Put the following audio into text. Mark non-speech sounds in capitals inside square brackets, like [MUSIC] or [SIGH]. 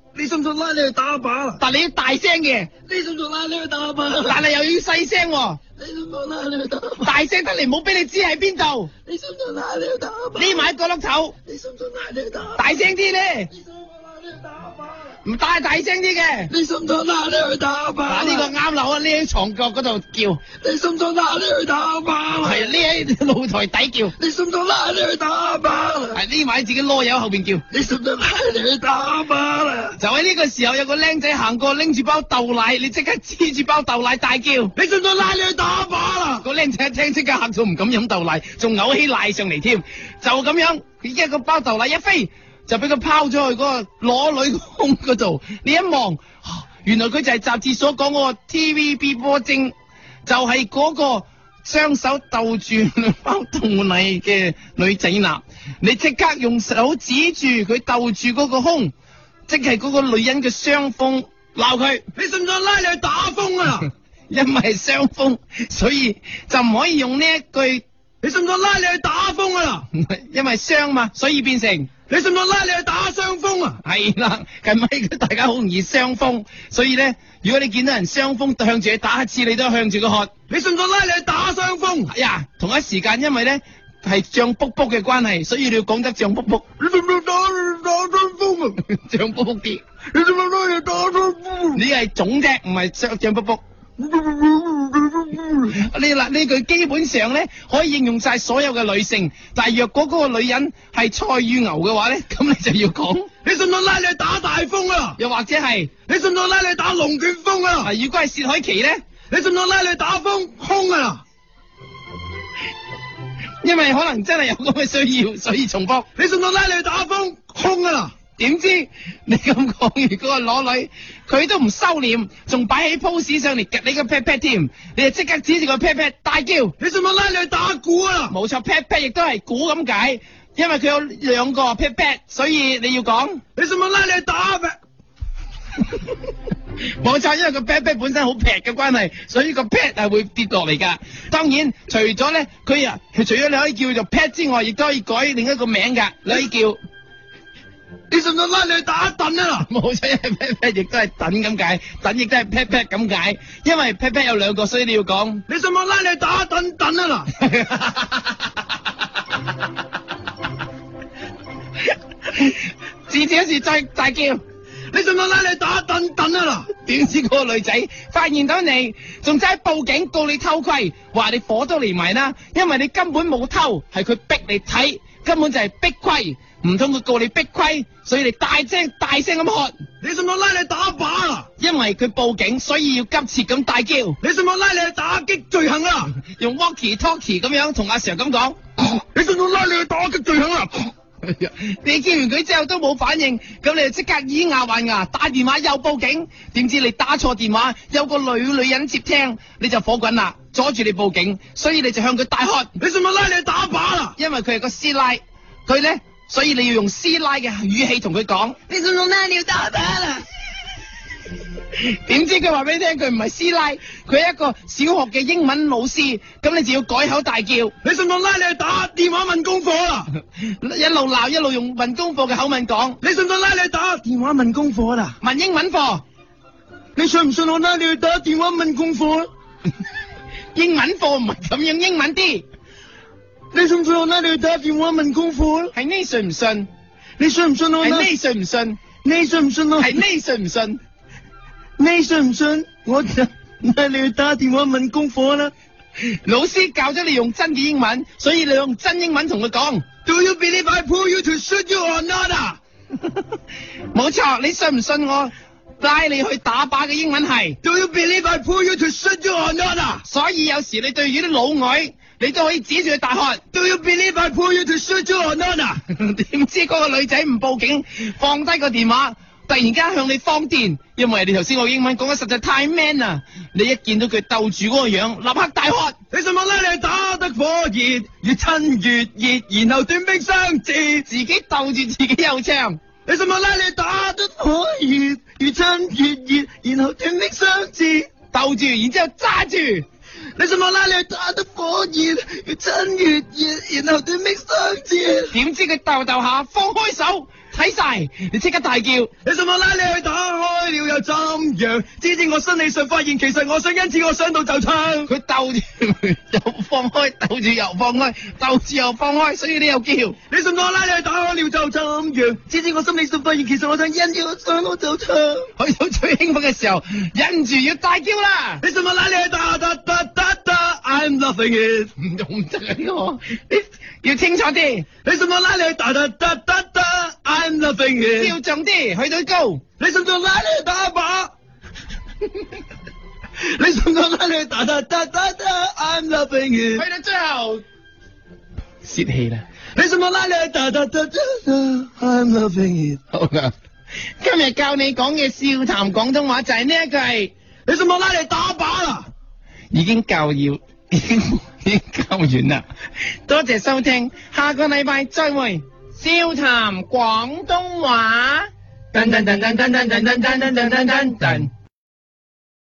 你信唔信拉你去打靶？但你要大聲嘅，你信唔信拉你去打靶？但係又要細聲喎，你信唔信拉你去打靶？大聲得嚟唔好俾你知喺邊度，你信唔信拉你去打靶？匿埋喺角落頭，你信唔信拉你去打靶？大聲啲咧，你信唔信拉你去打靶？唔大大聲啲嘅。你信唔信拉你去打靶？嗱呢個啱啦，我匿喺床角嗰度叫，個你信唔信拉你去打靶？係匿喺露台底叫，你信唔信拉你去打靶啦？係匿埋喺自己囉柚後邊叫。你信唔信拉你去打靶啦？就喺呢個時候，有個僆仔行過，拎住包豆奶，你即刻黐住包豆奶大叫。你信唔信拉你去打靶啦？個僆仔一聽即刻嚇到唔敢飲豆奶，仲嘔起奶上嚟添。就咁樣，佢一個包豆奶一飛，就俾佢拋咗去嗰個裸女個胸嗰度。你一望，啊原來佢就係雜誌所講嗰個 TVB 波精，就係、嗰個雙手鬥住兩包豆奶嘅女仔啦。你即刻用手指住佢鬥住嗰個胸，即係嗰個女人嘅雙峰，鬧佢。你信唔信拉你去打風啊？因為係傷風，所以就唔可以用呢一句，你信唔信拉你去打風啊？ [LAUGHS] 因為傷嘛，所以變成你信唔信拉你去打傷風啊？係啦， [LAUGHS] 近咪大家好容易傷風，所以咧，如果你見到人傷風向住佢打乞嗤，你都向住佢喝。你信唔信拉你去打傷風？哎呀，同一時間因為咧係脹卜卜嘅關係，所以你要講得脹卜卜， [LAUGHS] 你信唔信打打傷風啊？脹卜卜啲。你信唔信拉你去打傷風？啊你係腫啫，唔係脹脹卜卜。呢嗱呢句基本上咧可以應用晒所有嘅女性，但係若果嗰個女人係菜與牛嘅話咧，咁你就要講。你信唔信拉你去打大風啊？又或者係你信唔信拉你去打龍捲風啊啊，？如果係薛凱琪咧，你信唔信拉你去打風空啊？因為可能真係有咁嘅需要，所 [LAUGHS] 以重複。你信唔信拉你去打風空啊？點知你咁講完嗰個裸女，佢都唔收斂，仲擺起 pose 上嚟夾你個 pat pat 添，你就即刻指住個 pat pat 大叫，你信唔信拉你去打鼓啊？冇錯 pat pat 亦都係鼓咁解，因為佢有兩個 pat pat，所以你要講。你信唔信拉你去打咩？冇錯，因為個 pat pat 本身好劈嘅關係，所以個 pat 係會跌落嚟㗎。當然，除咗咧，佢啊，除咗你可以叫做 pat 之外，亦都可以改另一個名㗎，你可以叫。你信唔信拉你去打凳啊？冇錯，因為 pat pat 亦都係等咁解，等亦都係 pat pat 咁解，因為 pat pat 有兩個，所以你要講。你信唔信拉你去打凳凳啊？自此一時再大叫，你信唔信拉你去打凳凳啊？點知嗰個女仔發現到你，仲真係報警告你偷窺，話你火都嚟埋啦，因為你根本冇偷，係佢逼你睇，根本就係逼窺，唔通佢告你逼窺，所以你大聲大聲咁喝，你信唔信拉你打靶啊？因為佢報警，所以要急切咁大叫，你信唔信拉你去打擊罪行啊？用 walkie talkie 咁樣同阿 Sir 咁講。你信唔信拉你去打擊罪行啊？ [LAUGHS] 你叫完佢之後都冇反應，咁你就即刻以牙還牙，打電話又報警，點知你打錯電話，有個女女人接聽，你就火滾啦，阻住你報警，所以你就向佢大喝，你信唔信拉你去打靶啊啦？因為佢係個師奶，佢咧，所以你要用師奶嘅語氣同佢講。你信唔信拉你去打靶啊啦？點知佢話俾你聽，佢唔係師奶，佢係一個小學嘅英文老師，咁你就要改口大叫。你信唔信拉你去打電話問功課啦？一路鬧一路用問功課嘅口吻講，你信唔信拉你去打電話問功課啦？問英文課、你信唔信我拉你去打電話問功啊課啦？英文課唔係咁樣，英文啲你信唔信我拉你去打電話問功課啦？係呢信唔信？你信唔信我係拉？呢信唔信？你信唔信我？係呢信唔信？你信唔信我拉你去打電話問功啊課啦老師教咗你用真嘅英文，所以你用真英文同佢講。 ？Do you believe I pull you to shoot you or not 啊？冇錯，你信唔信我拉你去打靶嘅英文係？ Do you believe I pull you to shoot you or not 啊所以有時你對住啲老外，你都可以指住佢大喝。 [LAUGHS] ？Do you believe I pull you to shoot you or not 啊？點知嗰個女仔唔報警，放低個電話，突然間向你放電，因為你頭先個英文講得實在太 man 啦！你一見到佢鬥住嗰個樣，立刻大喝。 [LAUGHS] 你信唔信咧？你打得火熱，越親越熱，然後短兵相接。自己鬥住自己又唱，你信唔信咧？你打得火熱，越親越熱，然後短兵相接。鬥住，然之後揸住，你信唔信咧？你打得火熱，越親越熱，然後短兵相接。點知佢鬥鬥下放開手，睇晒，你即刻大叫，你信唔信咧？你去打開了又怎樣？只知我心理上發現，其實我想，因此我想到就唱。佢鬥住又放開，鬥住又放開，鬥住又放開，所以你又叫。你信唔信我拉你去打開了就怎樣？只知我心理上發現，其實我想因住我想我就唱。去到最興奮嘅時候，忍唔住要大叫啦！你信唔信拉你去打打打打打？I'm loving it。唔用得啊呢個，你要清楚啲，你信唔信拉你去打打打打打？I'm loving it。標準啲，去到高。你信唔信拉你去打靶？你信唔信拉你去打打打打打？I'm loving it。去到最後，泄氣啦。你信唔信拉你去打打打打打？I'm loving it。好啦，今日教你講嘅笑談廣東話就係呢一句，你信唔信拉你打靶啦？已經教要， [LAUGHS] 已經已經教完啦。多謝收聽，下個禮拜再會。笑談廣東話。噔噔噔噔噔噔噔噔噔噔噔噔噔。